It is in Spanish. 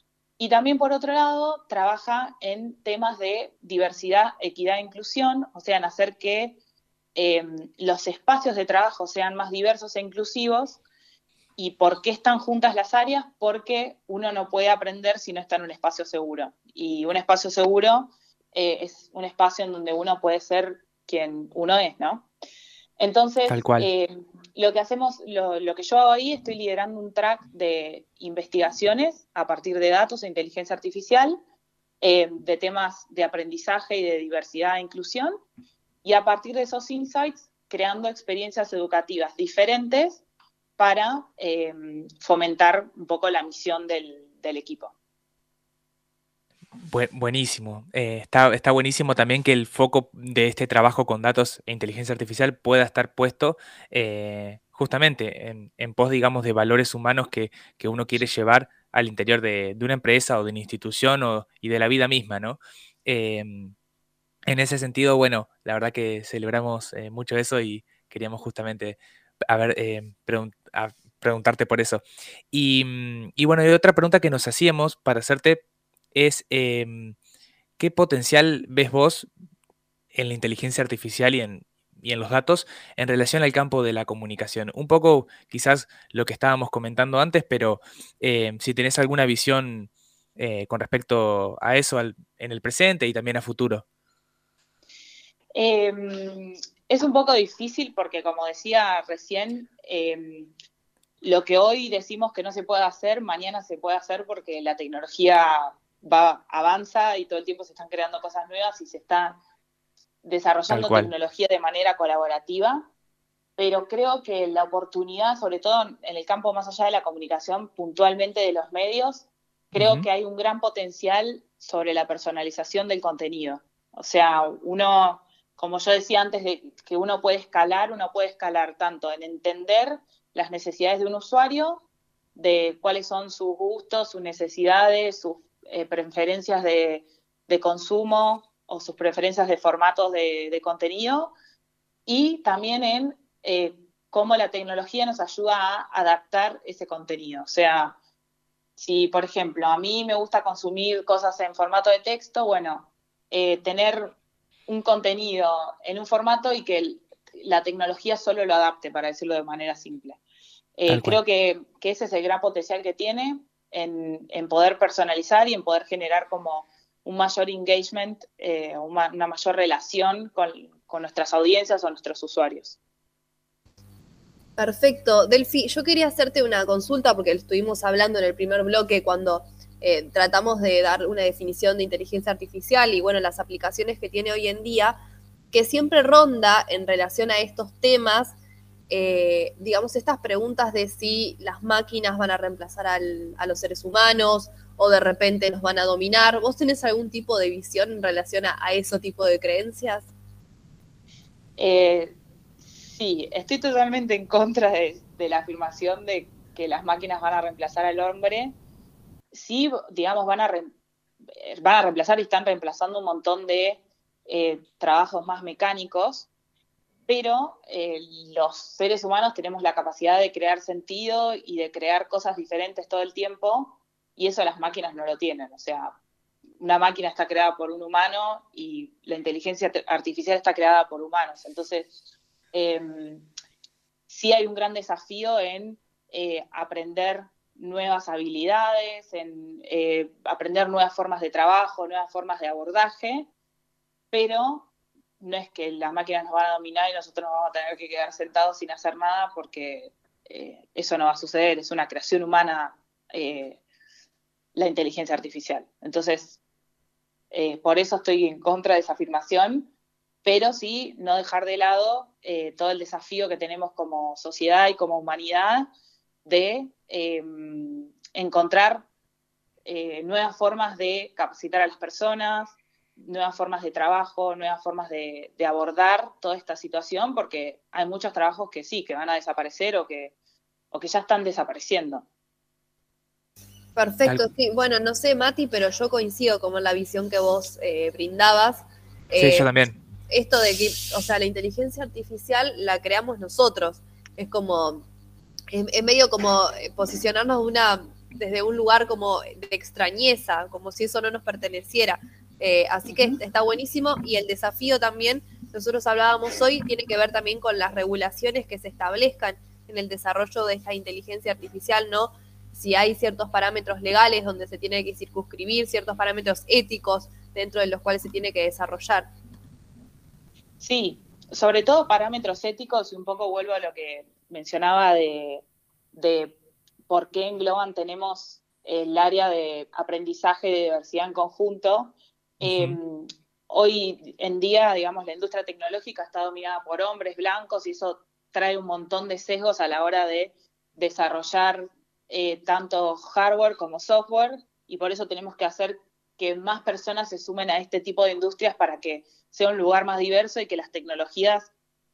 Y también, por otro lado, trabaja en temas de diversidad, equidad e inclusión, o sea, en hacer que eh, los espacios de trabajo sean más diversos e inclusivos. ¿Y por qué están juntas las áreas? Porque uno no puede aprender si no está en un espacio seguro. Y un espacio seguro eh, es un espacio en donde uno puede ser quien uno es, ¿no? Entonces, eh, lo que hacemos, lo, que yo hago ahí, estoy liderando un track de investigaciones a partir de datos e inteligencia artificial, eh, de temas de aprendizaje y de diversidad e inclusión, y a partir de esos insights, creando experiencias educativas diferentes para eh, fomentar un poco la misión del equipo buenísimo. Eh, está, está, buenísimo también que el foco de este trabajo con datos e inteligencia artificial pueda estar puesto eh, justamente en, pos, digamos, de valores humanos que, uno quiere llevar al interior de, una empresa o de una institución o, y de la vida misma, ¿no? En ese sentido, bueno, la verdad que celebramos eh, mucho eso y queríamos justamente a ver, preguntarte por eso. Y, mm, bueno, otra pregunta que nos hacíamos para hacerte es em, qué potencial ves vos en la inteligencia artificial y en, los datos en relación al campo de la comunicación. Un poco quizás lo que estábamos comentando antes, pero em, si tenés alguna visión eh, con respecto a eso en el presente y también a futuro. Em, es un poco difícil porque, como decía recién, lo que hoy decimos que no se puede hacer, mañana se puede hacer porque la tecnología va, avanza y todo el tiempo se están creando cosas nuevas y se está desarrollando tecnología de manera colaborativa, pero creo que la oportunidad, sobre todo en el campo más allá de la comunicación, puntualmente de los medios, creo que hay un gran potencial sobre la personalización del contenido. O sea, uno, como yo decía antes, de que uno puede escalar, uno puede escalar tanto en entender las necesidades de un usuario, de cuáles son sus gustos, sus necesidades, sus eh, preferencias de, consumo o sus preferencias de formatos de, contenido y también en eh, cómo la tecnología nos ayuda a adaptar ese contenido. O sea, si por ejemplo a mí me gusta consumir cosas en formato de texto, bueno, eh, tener un contenido en un formato y que la tecnología solo lo adapte, para decirlo de manera simple. creo que, que, ese es el gran potencial que tiene en, poder personalizar y en poder generar como un mayor engagement, eh, una, mayor relación con, nuestras audiencias o nuestros usuarios. Perfecto. Delphi, yo quería hacerte una consulta porque estuvimos hablando en el primer bloque cuando eh, tratamos de dar una definición de inteligencia artificial y bueno, las aplicaciones que tiene hoy en día, que siempre ronda en relación a estos temas eh, digamos, estas preguntas de si las máquinas van a reemplazar a los seres humanos o de repente nos van a dominar. ¿Vos tenés algún tipo de visión en relación a, ese tipo de creencias? Eh, sí, estoy totalmente en contra de, la afirmación de que las máquinas van a reemplazar al hombre. Sí, digamos, van a, van a reemplazar y están reemplazando un montón de eh, trabajos más mecánicos, pero eh, los seres humanos tenemos la capacidad de crear sentido y de crear cosas diferentes todo el tiempo, y eso las máquinas no lo tienen. O sea, una máquina está creada por un humano y la inteligencia artificial está creada por humanos. Entonces, em, sí hay un gran desafío en eh, aprender nuevas habilidades, en aprender nuevas formas de trabajo, nuevas formas de abordaje, pero no es que las máquinas nos van a dominar y nosotros nos vamos a tener que quedar sentados sin hacer nada porque eh, eso no va a suceder, es una creación humana eh, la inteligencia artificial. Entonces, eh, por eso estoy en contra de esa afirmación, pero sí no dejar de lado todo el desafío que tenemos como sociedad y como humanidad de encontrar nuevas formas de capacitar a las personas, nuevas formas de trabajo, nuevas formas de, abordar toda esta situación, porque hay muchos trabajos que sí, que van a desaparecer o que, o que ya están desapareciendo. Perfecto, sí. Bueno, no sé, Mati, pero yo coincido con la visión que vos eh, brindabas. Sí, yo eh, también. Esto de que, o sea, la inteligencia artificial la creamos nosotros. Es como, es, medio como eh, posicionarnos una, desde un lugar como de extrañeza, como si eso no nos perteneciera. Eh, así que está buenísimo y el desafío también, nosotros hablábamos hoy, tiene que ver también con las regulaciones que se establezcan en el desarrollo de esta inteligencia artificial, ¿no? Si hay ciertos parámetros legales donde se tiene que circunscribir, ciertos parámetros éticos dentro de los cuales se tiene que desarrollar. Sí, sobre todo parámetros éticos, y un poco vuelvo a lo que mencionaba de, de por qué en Globan tenemos el área de aprendizaje de diversidad en conjunto, Em, hoy en día, digamos, la industria tecnológica está dominada por hombres blancos y eso trae un montón de sesgos a la hora de desarrollar eh, tanto hardware como software y por eso tenemos que hacer que más personas se sumen a este tipo de industrias para que sea un lugar más diverso y que las tecnologías